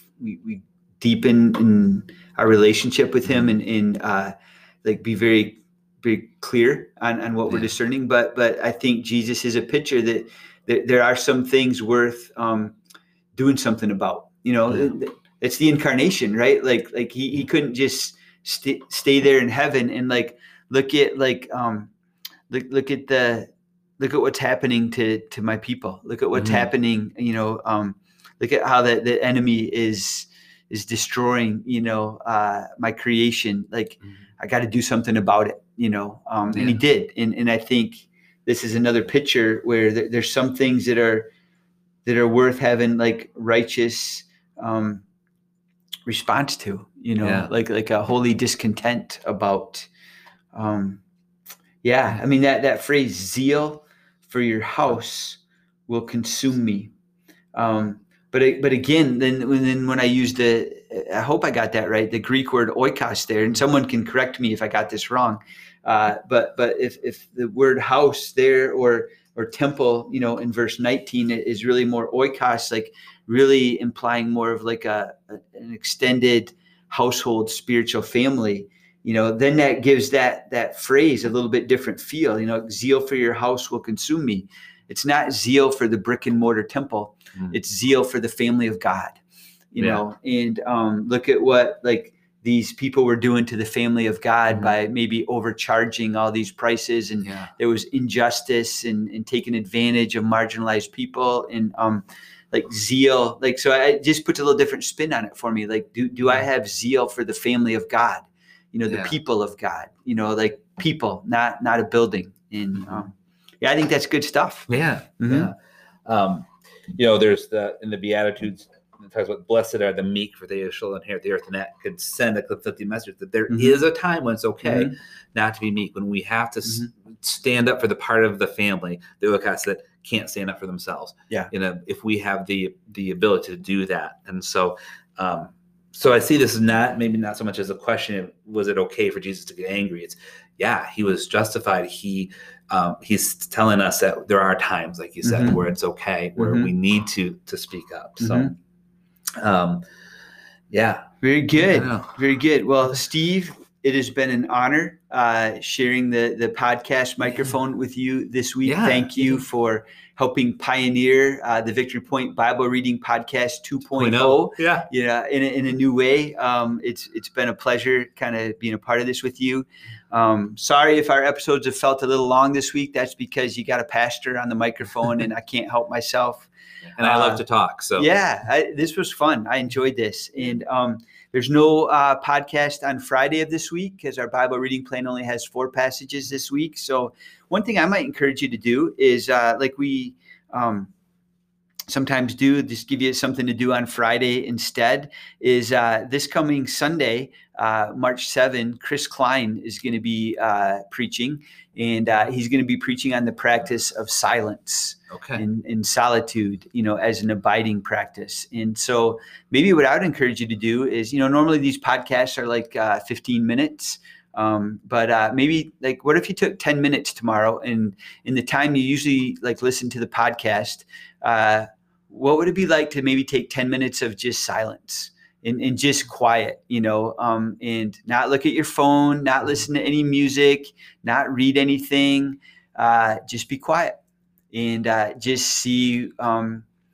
we, we deepen in our relationship with him and, and uh, like be very very clear on, on what we're discerning. But but i think jesus is a picture that, that there are some things worth um, doing something about you know Yeah. it's the incarnation right? Like like he, he couldn't just st- stay there in heaven and like look at like um look look at the look at what's happening to to my people. Look at what's Mhm. happening you know um look at how the, the enemy is is destroying you know uh, my creation. Like i got to do something about it you know um, and he did. And, and i think this is another picture where there, there's some things that are that are worth having like righteous um, response to you know Yeah. like like a holy discontent about um yeah i mean that that phrase zeal for your house will consume me um but it- but again then when then when i use the i hope i got that right the greek word oikos there and someone can correct me if i got this wrong uh but but if if the word house there or or temple you know in verse 19 is really more oikos like really implying more of like a, an extended household spiritual family you know then that gives that that phrase a little bit different feel you know zeal for your house will consume me it's not zeal for the brick and mortar temple Mm. it's zeal for the family of god you Yeah. know and um look at what like these people were doing to the family of god Mhm. by maybe overcharging all these prices and Yeah. there was injustice and, and taking advantage of marginalized people and um like zeal like so i just puts a little different spin on it for me like do, do i have zeal for the family of god you know the Yeah. people of god you know like people not not a building and Mhm. um, yeah i think that's good stuff Yeah. Mhm. Yeah. Um, you know, there's the in the Beatitudes it talks about blessed are the meek, for they shall inherit the earth, and that could send a conflicting message that there is Mhm. a time when it's okay Mhm. not to be meek, when we have to s stand up for the part of the family, the outcasts that can't stand up for themselves. Yeah. You know, if we have the the ability to do that, and so. Um, so I see this as not maybe not so much as a question of was it okay for Jesus to get angry? It's yeah, he was justified. He um, he's telling us that there are times, like you said, Mhm. where it's okay, where Mhm. we need to to speak up. So, um, yeah, very good Very good. Well, Steve, it has been an honor uh, sharing the the podcast microphone with you this week. Yeah. Thank you for helping pioneer uh, the Victory Point Bible Reading Podcast 2.0. yeah, Yeah, in a, in a new way. Um, it's it's been a pleasure kind of being a part of this with you. Um, sorry if our episodes have felt a little long this week. That's because you got a pastor on the microphone, and I can't help myself. And I love Uh, to talk. So Yeah, I, this was fun. I enjoyed this. And um, there's no uh, podcast on Friday of this week because our Bible reading plan only has four passages this week. So, one thing I might encourage you to do is uh, like we um, sometimes do, just give you something to do on Friday instead, is uh, this coming Sunday, uh, March 7, Chris Klein is going to be uh, preaching. And uh, he's going to be preaching on the practice of silence okay, in, in solitude, you know, as an abiding practice. And so maybe what I would encourage you to do is, you know, normally these podcasts are like uh, 15 minutes. Um, but uh, maybe like, what if you took 10 minutes tomorrow and in the time you usually like listen to the podcast, uh, what would it be like to maybe take 10 minutes of just silence and, and just quiet, you know, um, and not look at your phone, not listen to any music, not read anything, uh, just be quiet and uh, just see um,